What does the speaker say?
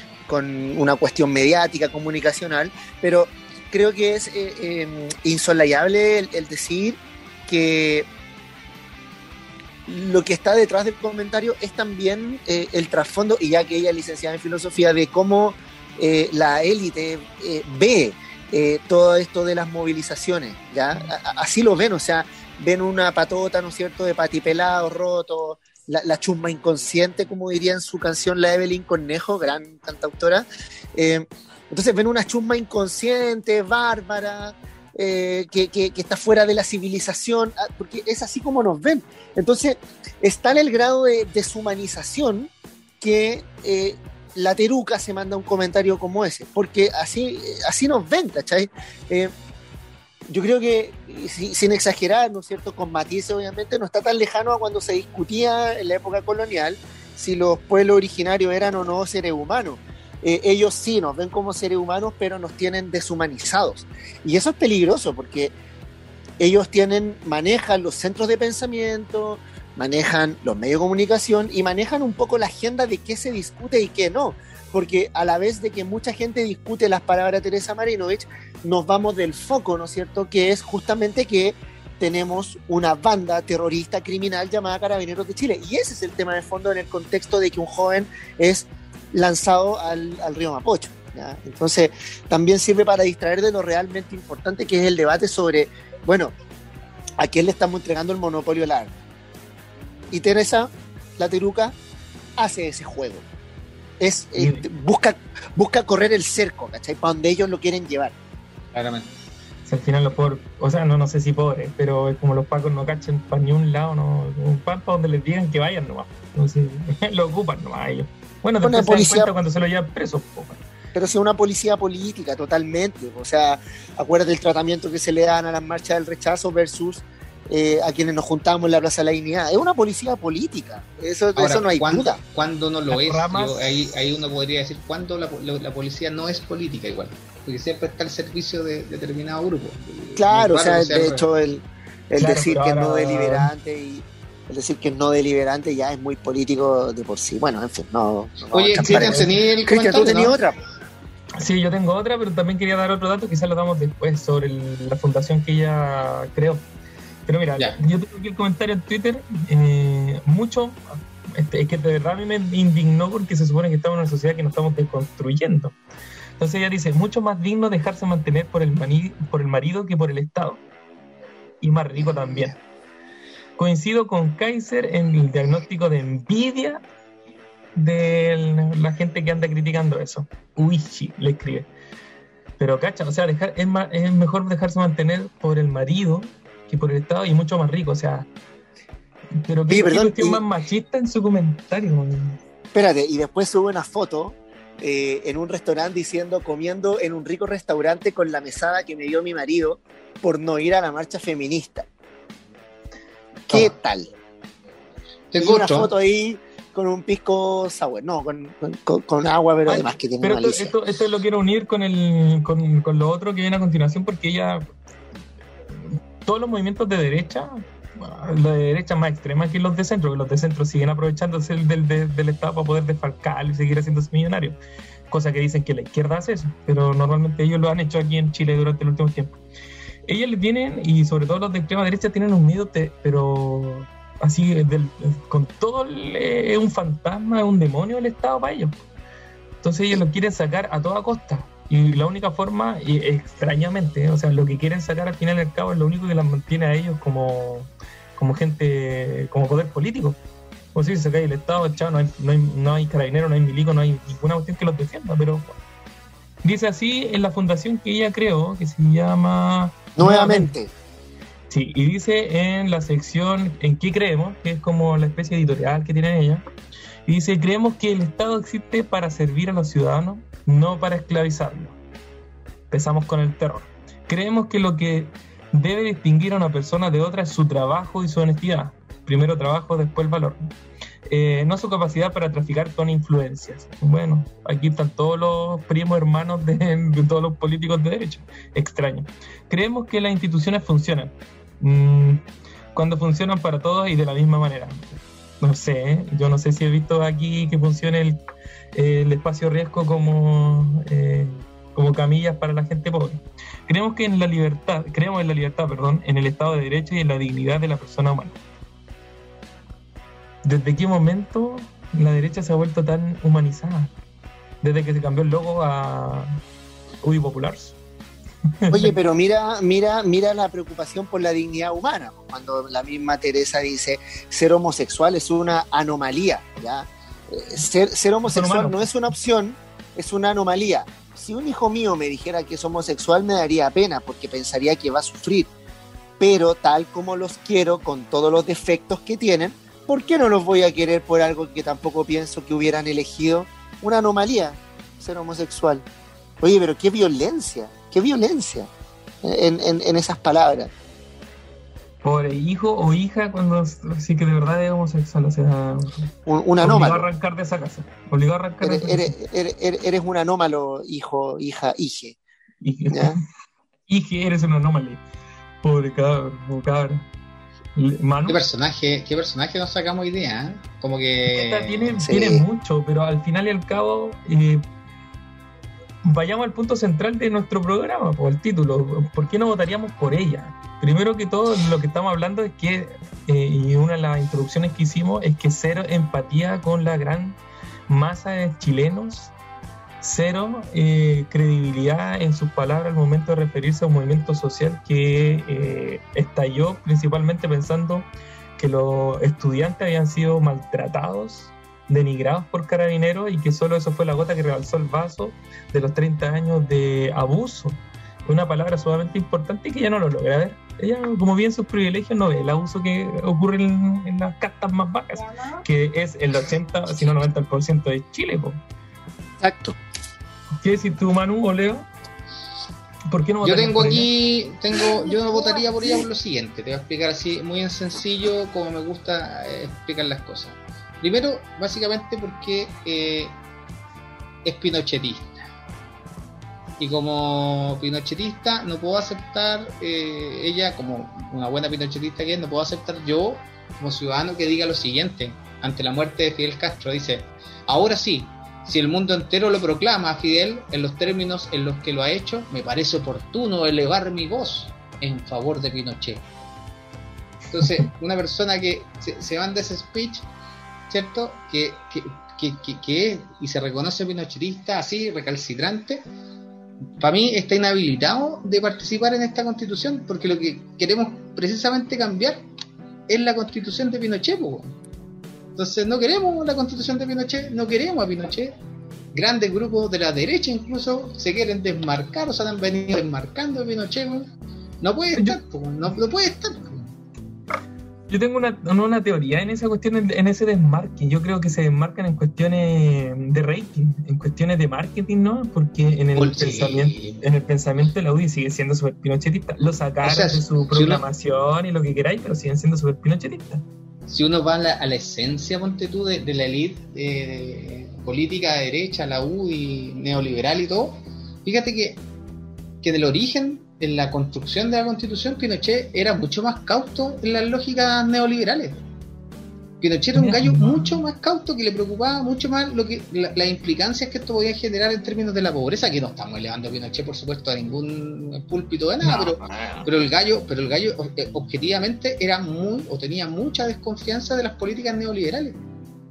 con una cuestión mediática, comunicacional, pero creo que es eh, eh, insolayable el, el decir que lo que está detrás del comentario es también eh, el trasfondo, y ya que ella es licenciada en filosofía, de cómo eh, la élite ve todo esto de las movilizaciones, ¿ya? así lo ven, o sea, ven una patota, ¿no es cierto?, de patipelado, roto, la, la, chusma inconsciente, como diría en su canción la Evelyn Cornejo, gran cantautora. Eh, entonces ven una chusma inconsciente, bárbara, eh, que, que, está fuera de la civilización, ah, porque es así como nos ven. Entonces está en el grado de deshumanización que eh, la teruca se manda un comentario como ese, porque así, así nos ven, ¿cachai? yo creo que, sin exagerar, ¿no es cierto?, con matices obviamente, no está tan lejano a cuando se discutía en la época colonial si los pueblos originarios eran o no seres humanos. Eh, ellos sí nos ven como seres humanos, pero nos tienen deshumanizados. Y eso es peligroso porque ellos tienen, manejan los centros de pensamiento, manejan los medios de comunicación y manejan un poco la agenda de qué se discute y qué no porque a la vez de que mucha gente discute las palabras de Teresa Marinovich, nos vamos del foco, ¿no es cierto?, que es justamente que tenemos una banda terrorista criminal llamada Carabineros de Chile. Y ese es el tema de fondo en el contexto de que un joven es lanzado al, río Mapocho. Entonces, también sirve para distraer de lo realmente importante que es el debate sobre, bueno, a quién le estamos entregando el monopolio al arma. Y Teresa, la Teruca, hace ese juego es, eh, busca, busca correr el cerco, ¿cachai? Para donde ellos lo quieren llevar. Claramente. Si al final los pobres, o sea, no, no sé si pobres, pero es como los pacos no cachen para ni un lado, no, un pan para donde les digan que vayan nomás. No sé, lo ocupan nomás ellos. Bueno, después policía, se cuando se lo llevan presos. Pero si una policía política, totalmente. O sea, acuérdate del tratamiento que se le dan a las marchas del rechazo versus eh, a quienes nos juntamos en la Plaza de la Dignidad. Es una policía política, eso, eso no hay duda. Cuando no lo es, ahí, uno podría decir cuándo la, policía no es política igual, porque siempre está al servicio de, determinado grupo. Claro, o sea, de hecho el, decir que es no deliberante y el decir que es no deliberante ya es muy político de por sí. Bueno, en fin, no. Oye, el Cristian, tú tenías otra. Sí, yo tengo otra, pero también quería dar otro dato, quizás lo damos después, sobre la fundación que ella creó. Pero mira, yo tengo aquí el comentario en Twitter, eh, mucho, este, es que de verdad a mí me indignó porque se supone que estamos en una sociedad que nos estamos deconstruyendo. Entonces ella dice, mucho más digno dejarse mantener por el, por el marido que por el Estado. Y más rico también. Coincido con Kaiser en el diagnóstico de envidia de la gente que anda criticando eso. Uichi le escribe. Pero cacha, o sea, dejar, es, es mejor dejarse mantener por el marido que por el Estado y mucho más rico. O sea, pero qué, cuestión más machista en su comentario. Espérate, y después sube una foto eh, en un restaurante diciendo comiendo en un rico restaurante con la mesada que me dio mi marido por no ir a la marcha feminista. ¿Qué tal? Tengo una foto ahí con un pisco sour, no, con, agua, pero además que tiene pero esto, esto, lo quiero unir con, el, con, con, lo otro que viene a continuación porque ella todos los movimientos de derecha, los de derecha más extrema que los de centro, que los de centro siguen aprovechándose del, Estado para poder desfalcar y seguir haciéndose millonarios. Cosa que dicen que la izquierda hace eso, pero normalmente ellos lo han hecho aquí en Chile durante el último tiempo. Ellos les vienen, y sobre todo los de extrema derecha, tienen un miedo, pero así, del, con todo es un fantasma, es un demonio el Estado para ellos. Entonces ellos lo quieren sacar a toda costa. Y la única forma, y extrañamente, o sea, lo que quieren sacar al final del cabo es lo único que las mantiene a ellos como, como gente, como poder político. O si se cae el Estado, chao, no hay, no hay, no hay carabinero, no hay milico, no hay ninguna cuestión que los defienda, pero dice así en la fundación que ella creó, que se llama... Nuevamente. Sí, y dice en la sección en qué creemos, que es como la especie editorial que tiene ella, y dice, creemos que el Estado existe para servir a los ciudadanos no para esclavizarlo. Empezamos con el terror. Creemos que lo que debe distinguir a una persona de otra es su trabajo y su honestidad. Primero trabajo, después valor. Eh, no su capacidad para traficar con influencias. Bueno, aquí están todos los primos hermanos de, todos los políticos de derecho. Extraño. Creemos que las instituciones funcionan. Mm, cuando funcionan para todos y de la misma manera. No sé, ¿eh? yo no sé si he visto aquí que funcione el el espacio riesgo como, eh, como camillas para la gente pobre. Creemos que en la libertad, creemos en la libertad, perdón, en el Estado de Derecho y en la dignidad de la persona humana. ¿Desde qué momento la derecha se ha vuelto tan humanizada? Desde que se cambió el logo a Uy Populars. Oye, pero mira, mira, mira la preocupación por la dignidad humana. Cuando la misma Teresa dice ser homosexual es una anomalía, ¿ya? Ser, ser homosexual no es una opción, es una anomalía. Si un hijo mío me dijera que es homosexual me daría pena porque pensaría que va a sufrir. Pero tal como los quiero, con todos los defectos que tienen, ¿por qué no los voy a querer por algo que tampoco pienso que hubieran elegido? Una anomalía, ser homosexual. Oye, pero qué violencia, qué violencia en, en- en esas palabras. Pobre hijo o hija cuando sí que de verdad es homosexual, o sea, Un, un obligado a anómalo. arrancar de esa casa. Obligado a arrancar de Eres, esa eres, casa. eres- eres- eres un anómalo, hijo, hija, hije. Que eres un anómalo. Pobre cabrón, Manu, ¿Qué personaje, qué personaje nos sacamos día? eh? Como esta que. tiene, Sí. tiene mucho, pero al final y al cabo, eh, vayamos al punto central de nuestro programa, por el título. ¿Por qué no votaríamos por ella? Primero que todo, lo que estamos hablando es que, eh, y una de las introducciones que hicimos, es que cero empatía con la gran masa de chilenos, cero eh, credibilidad en sus palabras al momento de referirse a un movimiento social que eh, estalló principalmente pensando que los estudiantes habían sido maltratados, denigrados por carabineros y que solo eso fue la gota que rebalsó el vaso de los 30 años de abuso. Una palabra sumamente importante y que ella no lo logra ver. Ella, como bien sus privilegios, no ve el abuso que ocurre en, en las castas más bajas, que es el 80, si no 90% de Chile. po. Exacto. ¿Qué decir tú, Manu o Leo? ¿Por qué no Yo tengo por ella? aquí, tengo, yo no votaría por ella por lo siguiente, te voy a explicar así muy en sencillo como me gusta eh, explicar las cosas. Primero, básicamente porque eh, es pinochetista. Y como pinochetista no puedo aceptar, eh, ella como una buena pinochetista que es, no puedo aceptar yo como ciudadano que diga lo siguiente ante la muerte de Fidel Castro. Dice, ahora sí, si el mundo entero lo proclama a Fidel en los términos en los que lo ha hecho, me parece oportuno elevar mi voz en favor de Pinochet. Entonces, una persona que se, se manda ese speech, ¿cierto? Que, que, que, que- es y se reconoce pinochetista así, recalcitrante, para mí está inhabilitado de participar en esta constitución, porque lo que queremos precisamente cambiar es la constitución de Pinochet. po. Entonces no queremos la constitución de Pinochet, no queremos a Pinochet. Grandes grupos de la derecha incluso se quieren desmarcar, o se han venido desmarcando de Pinochet. po. No puede estar, po, no, no puede estar. Yo tengo una, una teoría en esa cuestión, en, en ese desmarque. Yo creo que se desmarcan en cuestiones de rating, en cuestiones de marketing, ¿no? Porque en el, pensamiento, en el pensamiento de la UDI sigue siendo súper pinochetista. Lo sacaron O sea, de si su uno- programación y lo que queráis, pero siguen siendo súper pinochetistas. si uno va a la, a la esencia, ponte tú, de, de la élite eh, política de derecha, la UDI, neoliberal y todo, fíjate que, que en el origen, en la construcción de la constitución, Pinochet era mucho más cauto en las lógicas neoliberales. Pinochet era un gallo mucho más cauto que le preocupaba mucho más lo que la- las implicancias que esto podía generar en términos de la pobreza, que no estamos elevando a Pinochet, por supuesto, a ningún púlpito de nada, No, pero no. pero el gallo, pero el gallo eh, objetivamente era muy o tenía mucha desconfianza de las políticas neoliberales.